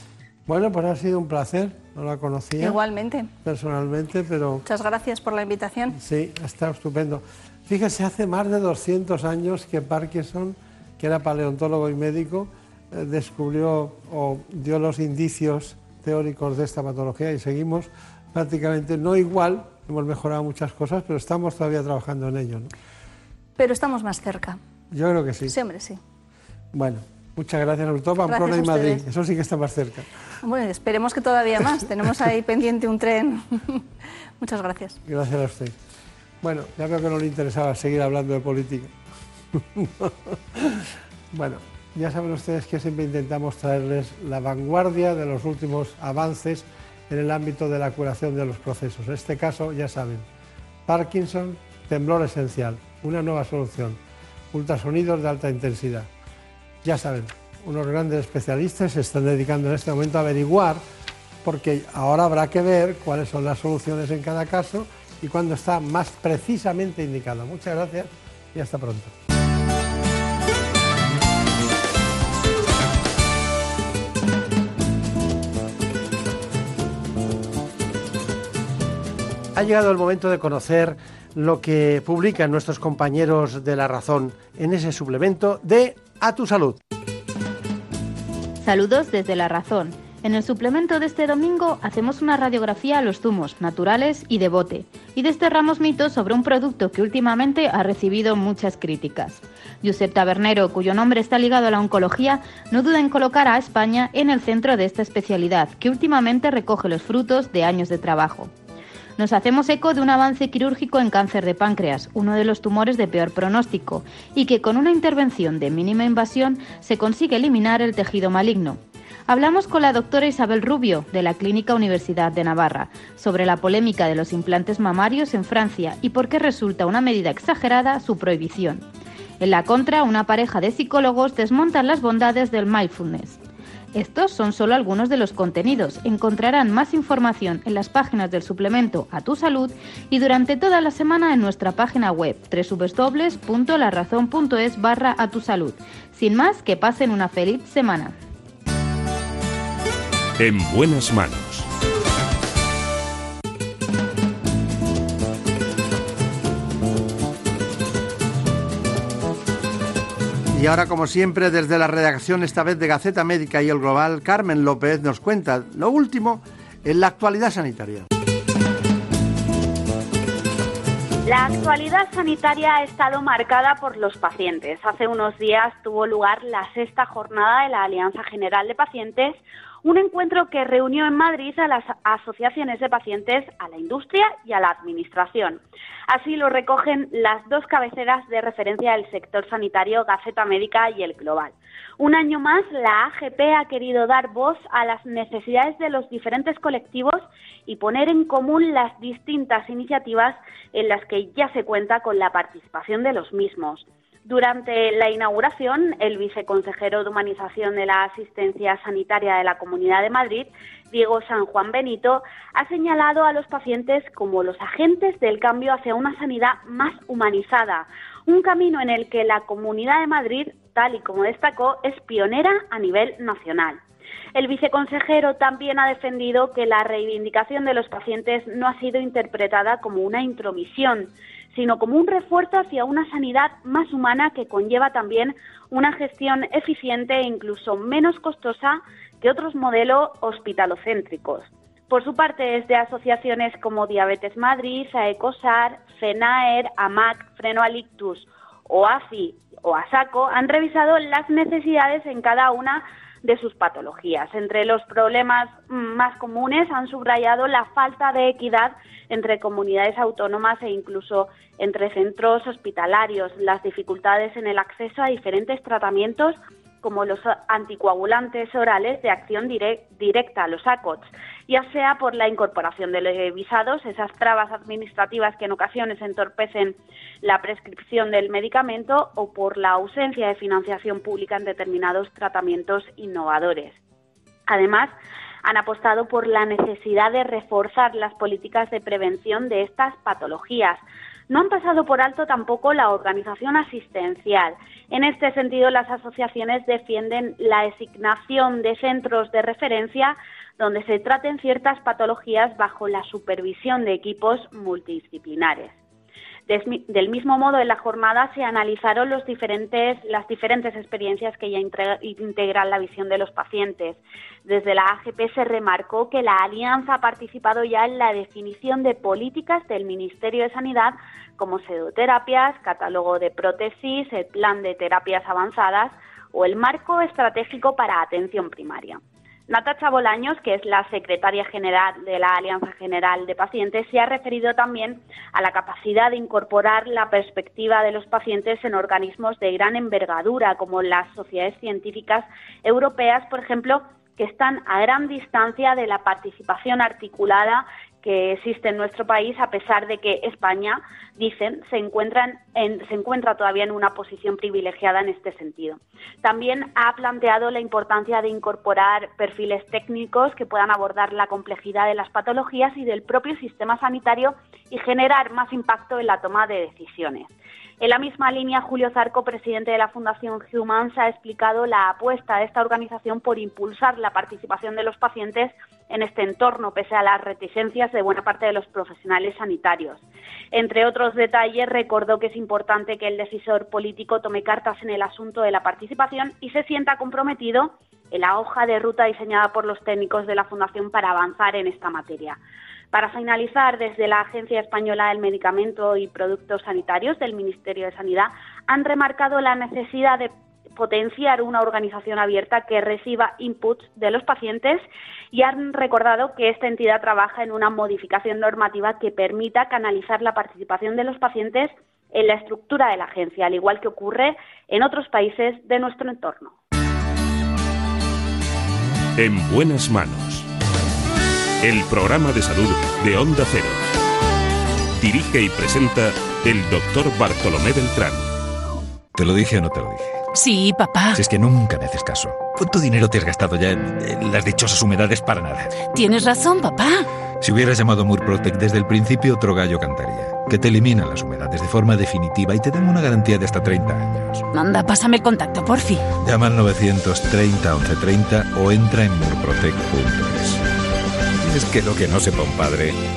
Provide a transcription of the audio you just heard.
Bueno, pues ha sido un placer, no la conocía. Igualmente. Personalmente, pero... Muchas gracias por la invitación. Sí, ha estado estupendo. Fíjese, hace más de 200 años que Parkinson, que era paleontólogo y médico, eh, descubrió o dio los indicios teóricos de esta patología y seguimos prácticamente no igual, hemos mejorado muchas cosas, pero estamos todavía trabajando en ello. ¿no? Pero estamos más cerca. Yo creo que sí. Siempre sí. Bueno, Muchas gracias, sobre todo Pamplona y Madrid. Eso sí que está más cerca. Bueno, esperemos que todavía más. Tenemos ahí pendiente un tren. Muchas gracias. Gracias a usted. Bueno, ya veo que no le interesaba seguir hablando de política. bueno, ya saben ustedes que siempre intentamos traerles la vanguardia de los últimos avances en el ámbito de la curación de los procesos. En este caso, ya saben, Parkinson, temblor esencial, una nueva solución, ultrasonidos de alta intensidad. Ya saben, unos grandes especialistas se están dedicando en este momento a averiguar, porque ahora habrá que ver cuáles son las soluciones en cada caso y cuándo está más precisamente indicado. Muchas gracias y hasta pronto. Ha llegado el momento de conocer lo que publican nuestros compañeros de La Razón en ese suplemento de A tu Salud. Saludos desde La Razón. En el suplemento de este domingo hacemos una radiografía a los zumos naturales y de bote y desterramos mitos sobre un producto que últimamente ha recibido muchas críticas. Josep Tabernero, cuyo nombre está ligado a la oncología, no duda en colocar a España en el centro de esta especialidad, que últimamente recoge los frutos de años de trabajo. Nos hacemos eco de un avance quirúrgico en cáncer de páncreas, uno de los tumores de peor pronóstico, y que con una intervención de mínima invasión se consigue eliminar el tejido maligno. Hablamos con la doctora Isabel Rubio, de la Clínica Universidad de Navarra, sobre la polémica de los implantes mamarios en Francia y por qué resulta una medida exagerada su prohibición. En la contra, una pareja de psicólogos desmontan las bondades del mindfulness. Estos son solo algunos de los contenidos. Encontrarán más información en las páginas del suplemento A Tu Salud y durante toda la semana en nuestra página web www.larazón.es barra A Tu Salud. Sin más, que pasen una feliz semana. En buenas manos. Y ahora, como siempre, desde la redacción, esta vez de Gaceta Médica y El Global, Carmen López nos cuenta lo último en la actualidad sanitaria. La actualidad sanitaria ha estado marcada por los pacientes. Hace unos días tuvo lugar la sexta jornada de la Alianza General de Pacientes, un encuentro que reunió en Madrid a las asociaciones de pacientes, a la industria y a la administración. Así lo recogen las dos cabeceras de referencia del sector sanitario, Gaceta Médica y El Global. Un año más, la AGP ha querido dar voz a las necesidades de los diferentes colectivos y poner en común las distintas iniciativas en las que ya se cuenta con la participación de los mismos. Durante la inauguración, el viceconsejero de Humanización de la Asistencia Sanitaria de la Comunidad de Madrid, Diego San Juan Benito, ha señalado a los pacientes como los agentes del cambio hacia una sanidad más humanizada, un camino en el que la Comunidad de Madrid, tal y como destacó, es pionera a nivel nacional. El viceconsejero también ha defendido que la reivindicación de los pacientes no ha sido interpretada como una intromisión, sino como un refuerzo hacia una sanidad más humana que conlleva también una gestión eficiente e incluso menos costosa que otros modelos hospitalocéntricos. Por su parte, desde asociaciones como Diabetes Madrid, AECOSAR, FENAER, AMAC, Freno Alictus o AFI o ASACO han revisado las necesidades en cada una de sus patologías. Entre los problemas más comunes han subrayado la falta de equidad entre comunidades autónomas e incluso entre centros hospitalarios, las dificultades en el acceso a diferentes tratamientos como los anticoagulantes orales de acción directa, los ACOTS, ya sea por la incorporación de visados, esas trabas administrativas que en ocasiones entorpecen la prescripción del medicamento, o por la ausencia de financiación pública en determinados tratamientos innovadores. Además, han apostado por la necesidad de reforzar las políticas de prevención de estas patologías, no han pasado por alto tampoco la organización asistencial. En este sentido, las asociaciones defienden la designación de centros de referencia donde se traten ciertas patologías bajo la supervisión de equipos multidisciplinares. Del mismo modo, en la jornada se analizaron las diferentes experiencias que ya integran la visión de los pacientes. Desde la AGP se remarcó que la Alianza ha participado ya en la definición de políticas del Ministerio de Sanidad como sedoterapias, catálogo de prótesis, el plan de terapias avanzadas o el marco estratégico para atención primaria. Natacha Bolaños, que es la secretaria general de la Alianza General de Pacientes, se ha referido también a la capacidad de incorporar la perspectiva de los pacientes en organismos de gran envergadura, como las sociedades científicas europeas, por ejemplo, que están a gran distancia de la participación articulada que existe en nuestro país, a pesar de que España, dicen, se, se encuentra todavía en una posición privilegiada en este sentido. También ha planteado la importancia de incorporar perfiles técnicos que puedan abordar la complejidad de las patologías y del propio sistema sanitario y generar más impacto en la toma de decisiones. En la misma línea, Julio Zarco, presidente de la Fundación Humans, ha explicado la apuesta de esta organización por impulsar la participación de los pacientes en este entorno, pese a las reticencias de buena parte de los profesionales sanitarios. Entre otros detalles, recordó que es importante que el decisor político tome cartas en el asunto de la participación y se sienta comprometido en la hoja de ruta diseñada por los técnicos de la Fundación para avanzar en esta materia. Para finalizar, desde la Agencia Española del Medicamento y Productos Sanitarios del Ministerio de Sanidad han remarcado la necesidad de potenciar una organización abierta que reciba inputs de los pacientes y han recordado que esta entidad trabaja en una modificación normativa que permita canalizar la participación de los pacientes en la estructura de la agencia, al igual que ocurre en otros países de nuestro entorno. En buenas manos el programa de salud de Onda Cero. Dirige y presenta el doctor Bartolomé Beltrán. ¿Te lo dije o no te lo dije? Sí, papá. Si es que nunca me haces caso. ¿Cuánto dinero te has gastado ya en, las dichosas humedades para nada? Tienes razón, papá. Si hubieras llamado Murprotec desde el principio, otro gallo cantaría. Que te eliminan las humedades de forma definitiva y te dan una garantía de hasta 30 años. Manda, pásame el contacto, porfi. Llama al 930 1130 o entra en murprotec.es. Es que lo que no sepa un padre.